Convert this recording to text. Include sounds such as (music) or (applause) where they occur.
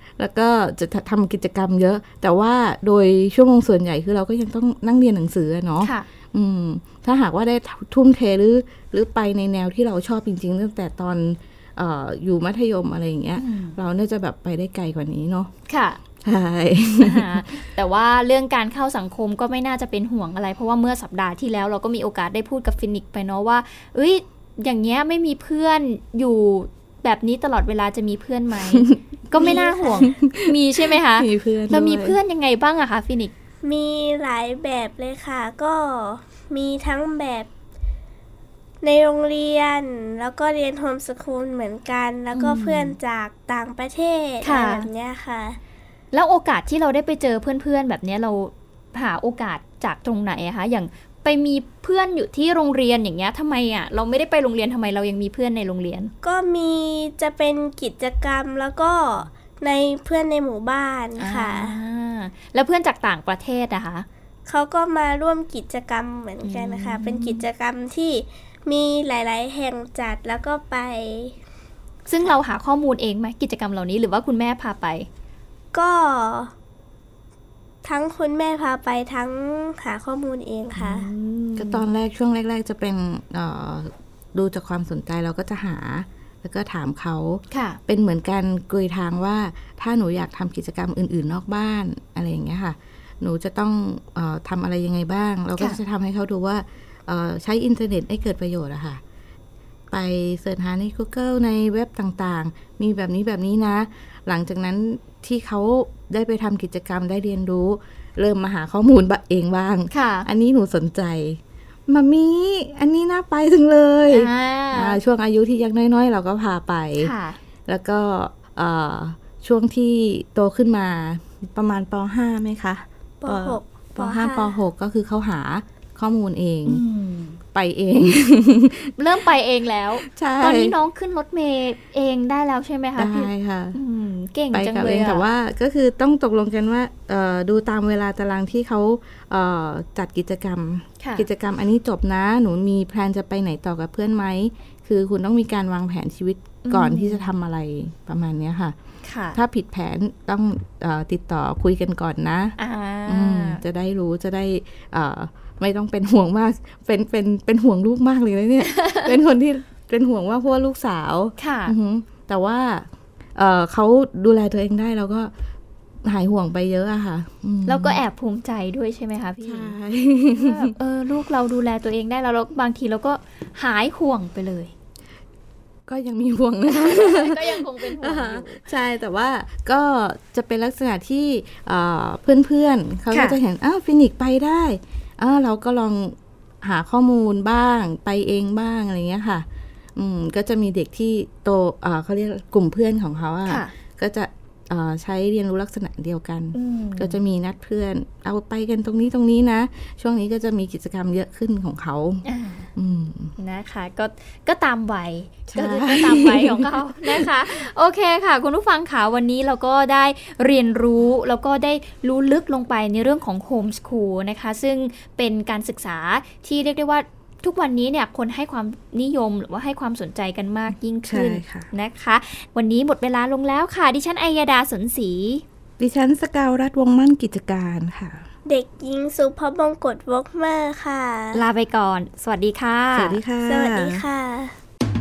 แล้วก็จะทำกิจกรรมเยอะ แต่ว่าโดยชั่วโมงส่วนใหญ่คือเราก็ยังต้องนั่งเรียนหนังสืออะเนาะ ค่ะ อืมถ้าหากว่าได้ทุ่มเทหรือหรือไปในแนวที่เราชอบจริงๆตั้งแต่ตอนเอออยู่มัธยมอะไรอย่างเงี้ย อืม เราน่าจะแบบไปได้ไกลกว่านี้เนาะ ค่ะ ใช่ นะคะ (laughs) แต่ว่าเรื่องการเข้าสังคมก็ไม่น่าจะเป็นห่วงอะไร เพราะว่าเมื่อสัปดาห์ที่แล้วเราก็มีโอกาสได้พูดกับฟินิกซ์ไปเนาะว่าเอ้ยอย่างเงี้ยไม่มีเพื่อนอยู่แบบนี้ตลอดเวลาจะมีเพื่อนไหม ก็ไม่น่าห่วงมีใช่ไหมคะ (laughs) มีเพื่อน เรามี ด้วย เพื่อนยังไงบ้างอะคะฟินิกซ์ มีหลายแบบเลยค่ะ ก็มีทั้งแบบในโรงเรียน แล้วก็เรียนโฮมสคูลเหมือนกัน แล้วก็เพื่อนจากต่างประเทศอะไรแบบเนี้ยค่ะ แล้วโอกาสที่เราได้ไปเจอเพื่อนๆแบบเนี้ยเราหาโอกาสจากตรงไหนอะคะอย่างไปมีเพื่อนอยู่ที่โรงเรียนอย่างเงี้ยทำไมอะเราไม่ได้ไปโรงเรียนทำไมเรายังมีเพื่อนในโรงเรียน ก็มีจะเป็นกิจกรรมแล้วก็ในเพื่อนในหมู่บ้านค่ะ อ่าแล้วเพื่อนจากต่างประเทศนะคะ เขาก็มาร่วมกิจกรรมเหมือนกันนะคะ เป็นกิจกรรมที่มีหลาย ๆ แห่งจัดแล้วก็ไป ซึ่งเราหาข้อมูลเองไหมกิจกรรมเหล่านี้หรือว่าคุณแม่พาไป ก็ ทั้งคุณแม่พาไปทั้งหาข้อมูลเองค่ะ ก็ตอนแรกช่วงแรก ๆ จะเป็นเอ่อดูจากความสนใจเราก็จะหา แล้วก็ถามเขา ค่ะ เป็นเหมือนการกลุยทางว่าถ้าหนูอยากทำกิจกรรมอื่นๆ นอกบ้านอะไรอย่างเงี้ยค่ะ หนูจะต้องเออทำอะไรยังไงบ้าง เราก็ ค่ะ จะทำให้เขาดูว่าเอ่อใช้อินเทอร์เน็ตให้เกิดประโยชน์อะค่ะ ไปเสิร์ชหาใน Google ในเว็บต่างๆ มีแบบนี้แบบนี้นะ หลังจากนั้นที่เขาได้ไปทำกิจกรรมได้เรียนรู้ เริ่มมาหาข้อมูล (laughs) บะเองบ้าง ค่ะ อันนี้หนูสนใจมามีอันนี้น่าไปจังเลย อ่า อ่าช่วงอายุที่ยังน้อยๆ เราก็พาไป ค่ะ แล้วก็เอ่อช่วงที่โตขึ้นมาประมาณป .5 ไหมคะ ปหก ป .5 ป .6 ก็คือเขาหาข้อมูลเอง อืม ไปเอง เริ่มไปเองแล้ว ใช่ ตอนนี้น้องขึ้นรถเมย์เองได้แล้วใช่ไหมคะ ได้ พี่ ค่ะ อืมเก่ง ไป จัง กับ เล เอย ง อะ แต่ว่าก็คือต้องตกลงกันว่าเอ่อดูตามเวลาตารางที่เขาเอ่อจัดกิจกรรม ค่ะ กิจกรรมอันนี้จบนะหนูมีแพลนจะไปไหนต่อกับเพื่อนไหมคือคุณต้องมีการวางแผนชีวิตก่อนที่จะทำอะไรประมาณเนี้ยค่ะ ค่ะ ถ้าผิดแผนต้องเออติดต่อคุยกันก่อนนะ อ่า อืมจะได้รู้จะได้เอ่อไม่ต้องเป็นห่วงมาก (laughs) เป็นเป็นเป็นห่วงลูกมากเลยนะเนี่ย (laughs) เป็นคนที่เป็นห่วงว่าเพราะว่าลูกสาว ค่ะ อือหือแต่ว่าเอ่อเขาดูแลตัวเองได้แล้วก็หายห่วงไปเยอะอะค่ะอืม แล้วก็แอบภูมิใจด้วยใช่ไหมคะพี่ ใช่ (laughs) ว่าแบบเออลูกเราดูแลตัวเองได้แล้วแล้วบางทีเราก็หายห่วงไปเลย ก็ยังมีห่วงนะคะ ก็ยังคงเป็นห่วงอยู่ ใช่แต่ว่าก็จะเป็นลักษณะที่เอ่อเพื่อนๆเขาก็ ค่ะ จะเห็นอ้าวฟินิกซ์ไปได้อ้าวเราก็ลองหาข้อมูลบ้างไปเองบ้างอะไรเงี้ยค่ะอืมก็จะมีเด็กที่โตเอ่อเขาเรียกกลุ่มเพื่อนของเขาอะ ค่ะ ก็จะเอ่อใช้เรียนรู้ลักษณะเดียวกัน อืม ก็จะมีนัดเพื่อน เอาไปกันตรงนี้ตรงนี้นะ ช่วงนี้ก็จะมีกิจกรรมเยอะขึ้นของเขา อ่า อืม นะคะก็ก็ตามวัย ใช่ ก็ก็ตามวัยของเขา นะคะ (laughs) โอเคค่ะ คุณผู้ฟังค่ะวันนี้เราก็ได้เรียนรู้แล้วก็ได้รู้ลึกลงไปในเรื่องของโฮมสคูลนะคะ ซึ่งเป็นการศึกษาที่เรียกได้ว่าทุกวันนี้เนี่ยคนให้ความนิยมหรือว่าให้ความสนใจกันมากยิ่ง ใช่ ขึ้น ค่ะ นะคะ วันนี้หมดเวลาลงแล้วค่ะ ดิฉันไอยาดาสนศรี ดิฉันสกาวรัฐวงศ์มั่นกิจการค่ะ เด็กหญิงสุภบงกตวอกเมอร์ค่ะ ลาไปก่อน สวัสดีค่ะ สวัสดีค่ะ สวัสดีค่ะ